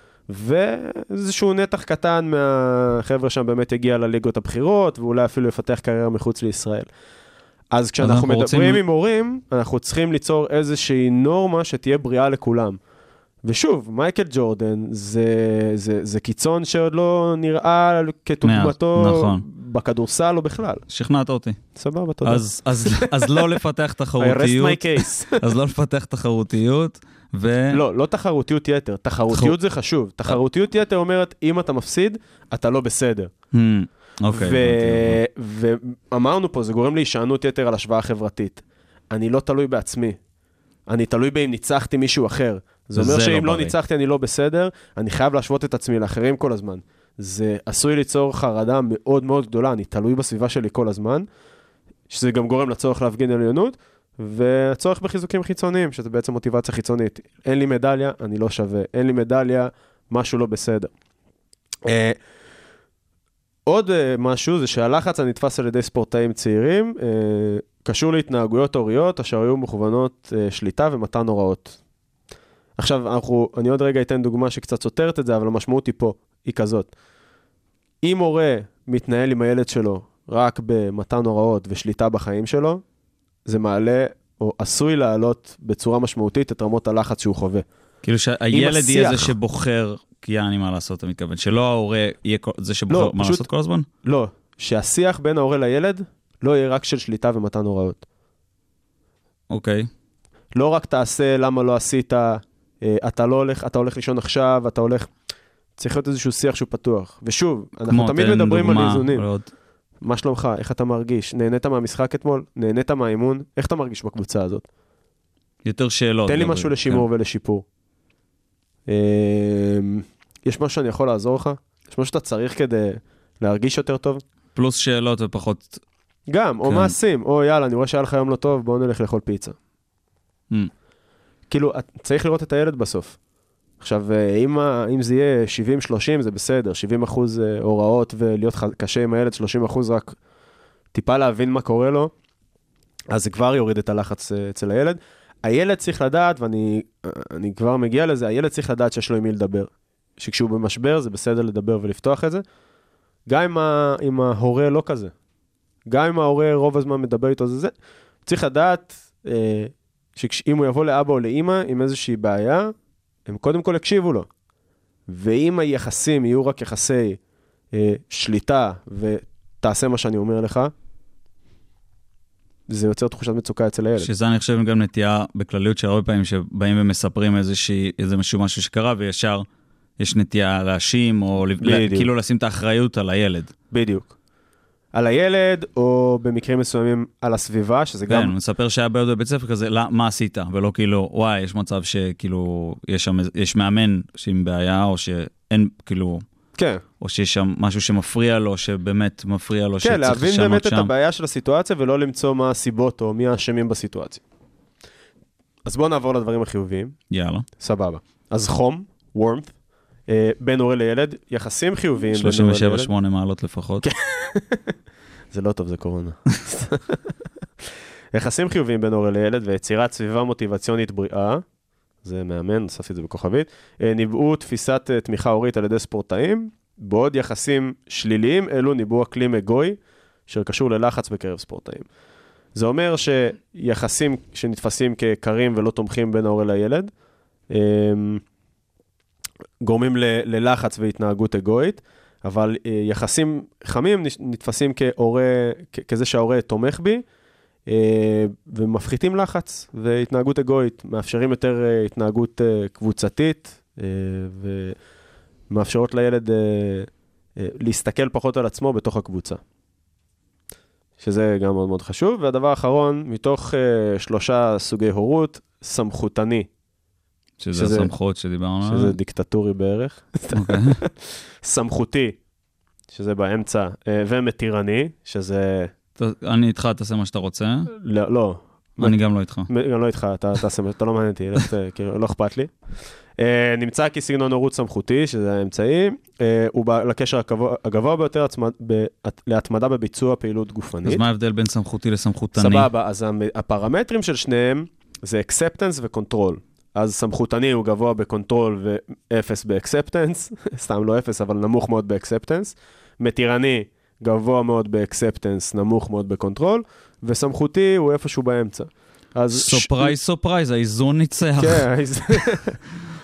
ואיזשהו נתח קטן מהחבר'ה שם באמת יגיע לליגות הבכירות, ואולי אפילו יפתח קריירה מחוץ לישראל. אז כשאנחנו אנחנו מדברים רוצים- עם הורים, אנחנו צריכים ליצור איזושהי נורמה שתהיה בריאה לכולם. ושוב, מייקל ג'ורדן זה, זה, זה קיצון שעוד לא נראה כדוגמתו נכון. בכדורסל או בכלל. שכנעת אותי. סבבה, תודה. אז- אז אז לא לפתח I rest תחרותיות, my case. אז לא לפתח תחרותיות, ו... לא, לא תחרותיות יתר, תחרותיות זה חשוב. תחרותיות יתר אומרת, אם אתה מפסיד, אתה לא בסדר. Hmm, אוקיי. ו- ואמרנו פה, זה גורם להישענות יתר על השוואה חברתית. אני לא תלוי בעצמי. אני תלוי באם ניצחתי מישהו אחר. זה אומר וזה שאם לא לא. ניצחתי, אני לא בסדר, אני חייב להשוות את עצמי לאחרים כל הזמן. זה עשוי ליצור חרדה מאוד מאוד גדולה, אני תלוי בסביבה שלי כל הזמן, שזה גם גורם לצורך להפגין עליונות, והצורך בחיזוקים חיצוניים, שזה בעצם מוטיבציה חיצונית. אין לי מדליה, אני לא שווה. אין לי מדליה, משהו לא בסדר. אה, עוד אה, משהו זה שהלחץ הנתפס על ידי ספורטאים צעירים אה, קשור להתנהגויות הוריות אשר היו מכוונות שליטה ומתן הוראות. עכשיו, אנחנו, אני עוד רגע אתן דוגמה שקצת סותרת את זה, אבל המשמעות היא פה, היא כזאת. אם הורה מתנהל עם הילד שלו רק במתן הוראות ושליטה בחיים שלו, זה מעלה או עשוי להעלות בצורה משמעותית את רמות הלחץ שהוא חווה. כאילו שהילד יהיה זה שבוחר, כי יעני מה לעשות, אתה מתכוון, שלא ההורה יהיה זה שבוחר לא, מה פשוט- לעשות כל הזמן? לא, שהשיח בין ההורה לילד לא יהיה רק של שליטה ומתן הוראות. אוקיי. לא רק תעשה למה לא עשית, אתה לא הולך, אתה הולך לישון עכשיו, אתה הולך... צריך להיות איזשהו שיח שהוא פתוח. ושוב, אנחנו תמיד מדברים על דוגמה, איזונים. עוד- מה שלומך? איך אתה מרגיש? נהנית מהמשחק אתמול? נהנית מהאימון? איך אתה מרגיש בקבוצה הזאת? יותר שאלות. תן לי משהו כן. לשימור ולשיפור. אמ, יש משהו שאני יכול לעזור לך? יש משהו שאתה צריך כדי להרגיש יותר טוב? פלוס שאלות ופחות... גם, או כן. מעשים, או יאללה, אני רואה שהיה לך יום לא טוב, בואו נלך לאכול פיצה. כאילו, צריך לראות את הילד בסוף. עכשיו, אה, אם, אם זה יהיה 70-30 זה בסדר, 70 אחוז אה, הוראות ולהיות ח- קשה עם הילד, 30 אחוז רק טיפה להבין מה קורה לו, אז זה כבר יוריד את הלחץ אה, אצל הילד. הילד צריך לדעת, ואני אני כבר מגיע לזה, הילד צריך לדעת שיש לו עם מי לדבר. שכשהוא במשבר זה בסדר לדבר ולפתוח את זה. גם אם, ה, אם ההורה לא כזה. גם אם ההורה רוב הזמן מדבר איתו זה זה, צריך לדעת אה, שאם הוא יבוא לאבא או לאימא עם איזושהי בעיה, הם קודם כל יקשיבו לו. ואם היחסים יהיו רק יחסי אה, שליטה ותעשה מה שאני אומר לך, זה יוצר תחושת מצוקה אצל הילד. שזה אני חושב גם נטייה בכלליות של הרבה פעמים שבאים ומספרים איזושהי, איזה משהו, משהו שקרה וישר יש נטייה להאשים או בדיוק. כאילו לשים את האחריות על הילד. בדיוק. על הילד, או במקרים מסוימים על הסביבה, שזה כן, גם... הוא מספר שהיה בעיות בבית ספר כזה, "לא, מה עשית? ולא כאילו, וואי, יש מצב שכאילו, יש שם, יש מאמן שעם בעיה, או שאין, כאילו, כן, או שיש שם משהו שמפריע לו, שבאמת מפריע לו, כן, שצריך להבין לשנות באמת את שם. הבעיה של הסיטואציה ולא למצוא מה הסיבות או מי האשמים בסיטואציה. אז בואו נעבור לדברים החיוביים. יאללה. סבבה. אז חום, warmth, בין הורה לילד, יחסים חיוביים בין הורה לילד. 37-8 מעלות לפחות. זה לא טוב, זה קורונה. יחסים חיוביים בין הורה לילד ויצירת סביבה מוטיבציונית בריאה, זה מאמן, הוספתי את זה בכוכבית, אה, ניבאו תפיסת אה, תמיכה הורית על ידי ספורטאים, בעוד יחסים שליליים אלו ניבאו אקלים אגואי, אשר קשור ללחץ בקרב ספורטאים. זה אומר שיחסים שנתפסים כקרים ולא תומכים בין ההורה לילד, אה, גורמים ל- ללחץ והתנהגות אגואית, אבל אה, יחסים חמים נתפסים כהורה, כ- כזה שההורה תומך בי, אה, ומפחיתים לחץ והתנהגות אגואית, מאפשרים יותר אה, התנהגות קבוצתית, ומאפשרות לילד להסתכל פחות על עצמו בתוך הקבוצה. שזה גם מאוד מאוד חשוב. והדבר האחרון, מתוך אה, שלושה סוגי הורות, סמכותני, שזה שזה- הסמכות שדיברנו שזה עליה. דיקטטורי בערך, אוקיי. סמכותי, שזה באמצע, אה, ומתירני, שזה... אני איתך, תעשה מה שאתה רוצה. לא, לא, אני גם לא איתך. גם לא איתך, אתה תעשה, מה- אתה לא מעניין אותי, ת- כאילו, לא אכפת לי. אה, נמצא כי סגנון הורות סמכותי, שזה האמצעי, אה, הוא לקשר הגבוה- ביותר להתמדה בביצוע פעילות גופנית. אז מה ההבדל בין סמכותי לסמכותני? סבבה, אז הפרמטרים של שניהם זה acceptance וקונטרול. אז סמכותני הוא גבוה בקונטרול ואפס באקספטנס, סתם לא אפס, אבל נמוך מאוד באקספטנס. מתירני, גבוה מאוד באקספטנס, נמוך מאוד בקונטרול, וסמכותי הוא איפשהו באמצע. אז... סופרייז, סופרייז, האיזון ניצח. כן,